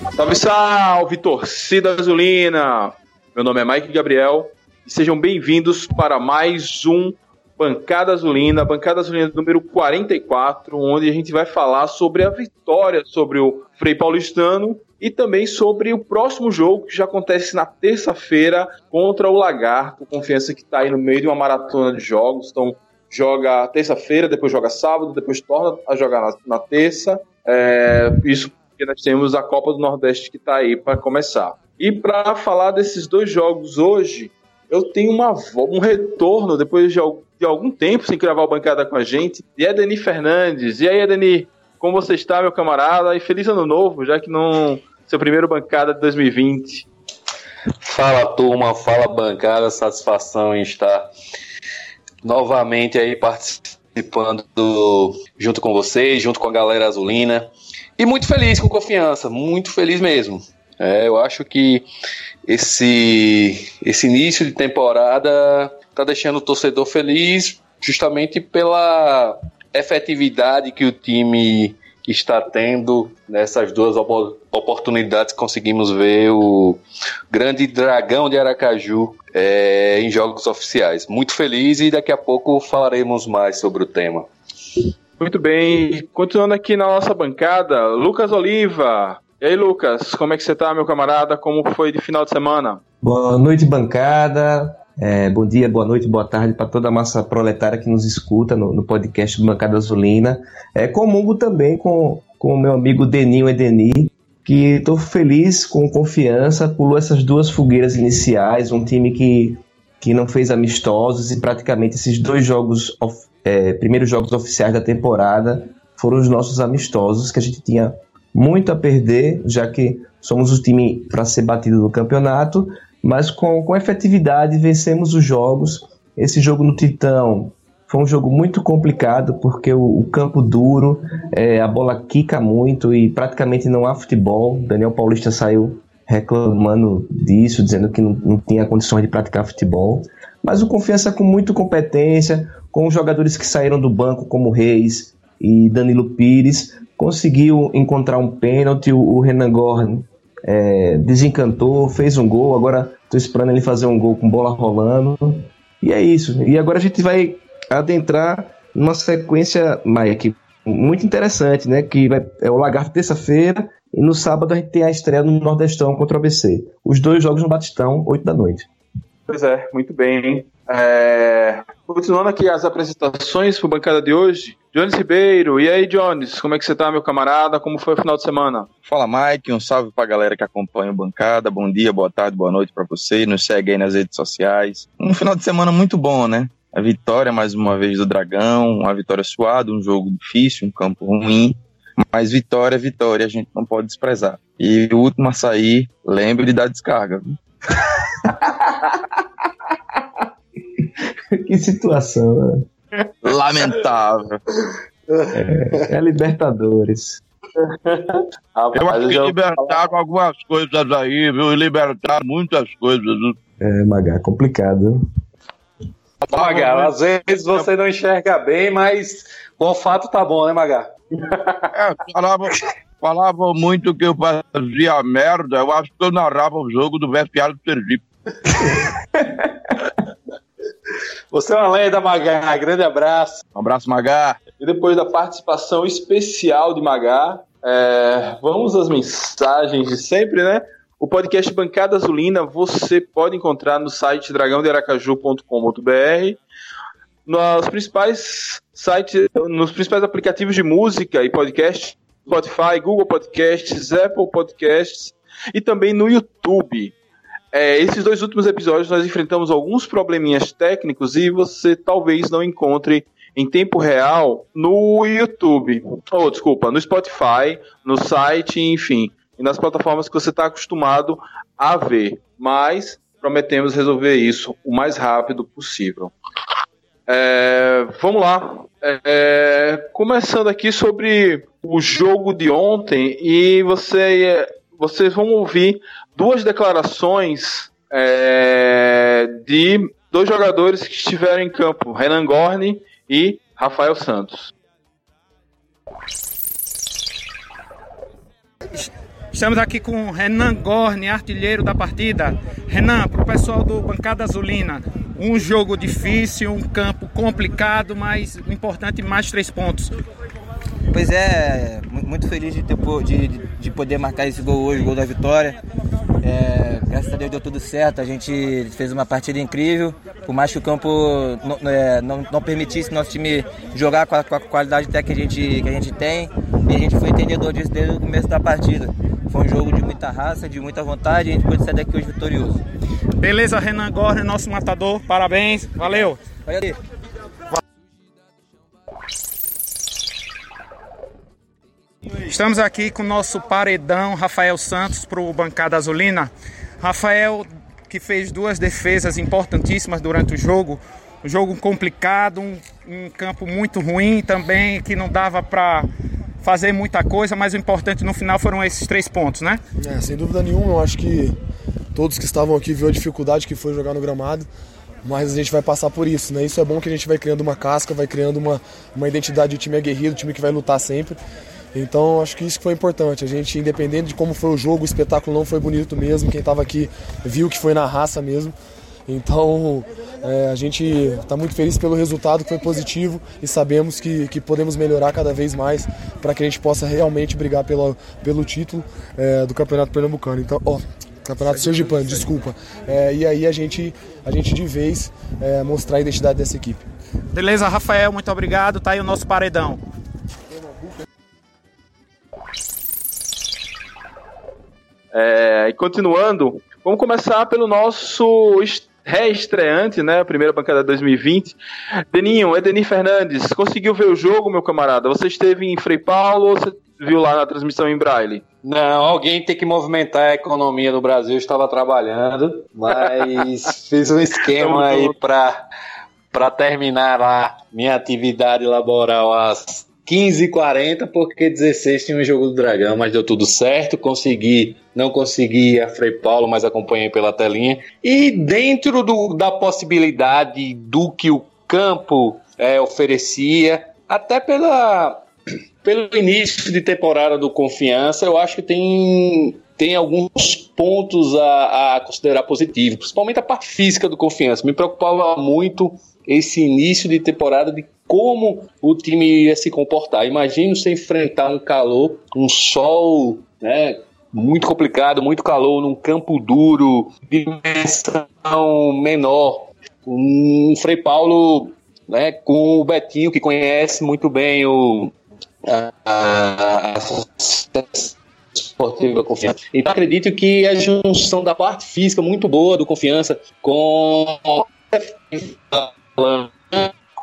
Salve, salve, torcida azulina! Meu nome é Mike Gabriel e sejam bem-vindos para mais um Bancada Azulina, Bancada Azulina número 44, onde a gente vai falar sobre a vitória sobre o Frei Paulistano e também sobre o próximo jogo que já acontece na terça-feira contra o Lagarto. Confiança que está aí no meio de uma maratona de jogos. Então, joga terça-feira, depois joga sábado, depois torna a jogar na, na terça. É, isso porque nós temos a Copa do Nordeste que está aí para começar. E para falar desses dois jogos hoje, eu tenho uma, um retorno depois de, de algum tempo sem gravar o bancada com a gente, de Edeni Fernandes. E aí, Edeni, como você está, meu camarada? E feliz ano novo, já que não seu primeiro bancada de 2020. Fala turma, fala bancada, satisfação em estar novamente aí participando do, junto com vocês, junto com a galera azulina. E muito feliz com confiança, muito feliz mesmo. É, eu acho que esse, esse início de temporada tá deixando o torcedor feliz justamente pela efetividade que o time está tendo nessas duas oportunidades conseguimos ver o grande dragão de Aracaju é, em jogos oficiais. Muito feliz e daqui a pouco falaremos mais sobre o tema. Muito bem, continuando aqui na nossa bancada, Lucas Oliva. E aí, Lucas, como é que você tá, meu camarada? Como foi de final de semana? Boa noite, bancada. É, bom dia, boa noite, boa tarde para toda a massa proletária que nos escuta no, no podcast Bancada Azulina. É, comungo também com o meu amigo Deninho Edeni, que estou feliz, com confiança, pulou essas duas fogueiras iniciais, um time que, que não fez amistosos e praticamente esses dois jogos, é, primeiros jogos oficiais da temporada foram os nossos amistosos, que a gente tinha muito a perder, já que somos o time para ser batido no campeonato, mas com, com efetividade vencemos os jogos. Esse jogo no Titão foi um jogo muito complicado porque o, o campo duro, é, a bola quica muito e praticamente não há futebol. Daniel Paulista saiu reclamando disso, dizendo que não, não tinha condições de praticar futebol. Mas o Confiança com muita competência, com os jogadores que saíram do banco, como Reis e Danilo Pires, conseguiu encontrar um pênalti. O, Renan Gorn é, desencantou, fez um gol. Agora estou esperando ele fazer um gol com bola rolando. E é isso. E agora a gente vai adentrar numa sequência, Mike, muito interessante, né? Que vai, é o Lagarto terça-feira e no sábado a gente tem a estreia no Nordestão contra o ABC. Os dois jogos no Batistão, 8 da noite. Pois é, muito bem. É... Continuando aqui as apresentações para a bancada de hoje, Jones Ribeiro, e aí Jones, como é que você tá, meu camarada? Como foi o final de semana? Fala Mike, um salve para a galera que acompanha o bancada, bom dia, boa tarde, boa noite para você, nos segue aí nas redes sociais. Um final de semana muito bom, né? A vitória mais uma vez do Dragão, uma vitória suada, um jogo difícil, um campo ruim, mas vitória é vitória, a gente não pode desprezar. E o último a sair, lembre de dar descarga. que situação, né? Lamentável. É, é Libertadores. eu acho que libertaram algumas coisas aí, viu? Libertaram muitas coisas. É, Magá, complicado. Magá, às vezes você não enxerga bem, mas o olfato tá bom, né, Magá? É, falava, falava muito que eu fazia merda, eu acho que eu narrava o jogo do vestiário do Sergipe. Você é uma lenda, Magá. Grande abraço. Um abraço, Magá. E depois da participação especial de Magá, é, vamos às mensagens de sempre, né? O podcast Bancada Azulina você pode encontrar no site dragãodearacaju.com.br, nos principais sites, nos principais aplicativos de música e podcast, Spotify, Google Podcasts, Apple Podcasts e também no YouTube. É, esses dois últimos episódios nós enfrentamos alguns probleminhas técnicos e você talvez não encontre em tempo real no YouTube, ou oh, desculpa, no Spotify, no site, enfim e nas plataformas que você está acostumado a ver. Mas prometemos resolver isso o mais rápido possível. É, vamos lá. É, começando aqui sobre o jogo de ontem e você, vocês vão ouvir duas declarações é, de dois jogadores que estiveram em campo, Renan Gorni e Rafael Santos. Estamos aqui com Renan Gorne, artilheiro da partida. Renan, para o pessoal do Bancada Azulina, um jogo difícil, um campo complicado, mas o importante mais três pontos. Pois é, muito feliz de, ter, de, de poder marcar esse gol hoje, o gol da vitória. É, graças a Deus deu tudo certo, a gente fez uma partida incrível, por mais que o campo não, é, não, não permitisse nosso time jogar com a, com a, qualidade técnica que a, gente, que a gente tem, e a gente foi entendedor disso desde o começo da partida. Foi um jogo de muita raça, de muita vontade, e a gente pôde sair daqui hoje vitorioso. Beleza, Renan Gorner, nosso matador, parabéns, valeu! Valeu. Estamos aqui com o nosso paredão Rafael Santos para o Bancada Azulina. Rafael, que fez duas defesas importantíssimas durante o jogo. Um jogo complicado, um, um campo muito ruim também, que não dava para fazer muita coisa, mas o importante no final foram esses três pontos, né? É, sem dúvida nenhuma, eu acho que todos que estavam aqui viram a dificuldade que foi jogar no gramado, mas a gente vai passar por isso, né? Isso é bom que a gente vai criando uma casca, vai criando uma, uma identidade, o time aguerrido, o time que vai lutar sempre. Então acho que isso foi importante. A gente, independente de como foi o jogo, o espetáculo não foi bonito mesmo. Quem estava aqui viu que foi na raça mesmo. Então é, a gente está muito feliz pelo resultado que foi positivo e sabemos que, que podemos melhorar cada vez mais para que a gente possa realmente brigar pelo, pelo título é, do Campeonato Pernambucano. Então, ó, Campeonato Sergipano, desculpa. É, e aí a gente, a gente de vez é, mostrar a identidade dessa equipe. Beleza, Rafael, muito obrigado. Tá aí o nosso paredão. É, e continuando, vamos começar pelo nosso reestreante, né? A primeira bancada de 2020. Deninho, Edenir Fernandes, conseguiu ver o jogo, meu camarada? Você esteve em Frei Paulo ou você viu lá na transmissão em Braille? Não, alguém tem que movimentar a economia no Brasil. Eu estava trabalhando, mas fiz um esquema aí para para terminar lá minha atividade laboral às 15h40, porque 16 tinha um jogo do Dragão, mas deu tudo certo. Consegui, não consegui a Frei Paulo, mas acompanhei pela telinha. E dentro do, da possibilidade do que o campo é, oferecia, até pela, pelo início de temporada do Confiança, eu acho que tem, tem alguns pontos a, a considerar positivo, principalmente a parte física do Confiança. Me preocupava muito esse início de temporada de como o time ia se comportar. Imagina você enfrentar um calor, um sol, né? Muito complicado, muito calor, num campo duro, dimensão menor. Um Frei Paulo né, com o Betinho, que conhece muito bem o, a, a, a esportiva confiança. Então acredito que a junção da parte física muito boa do confiança com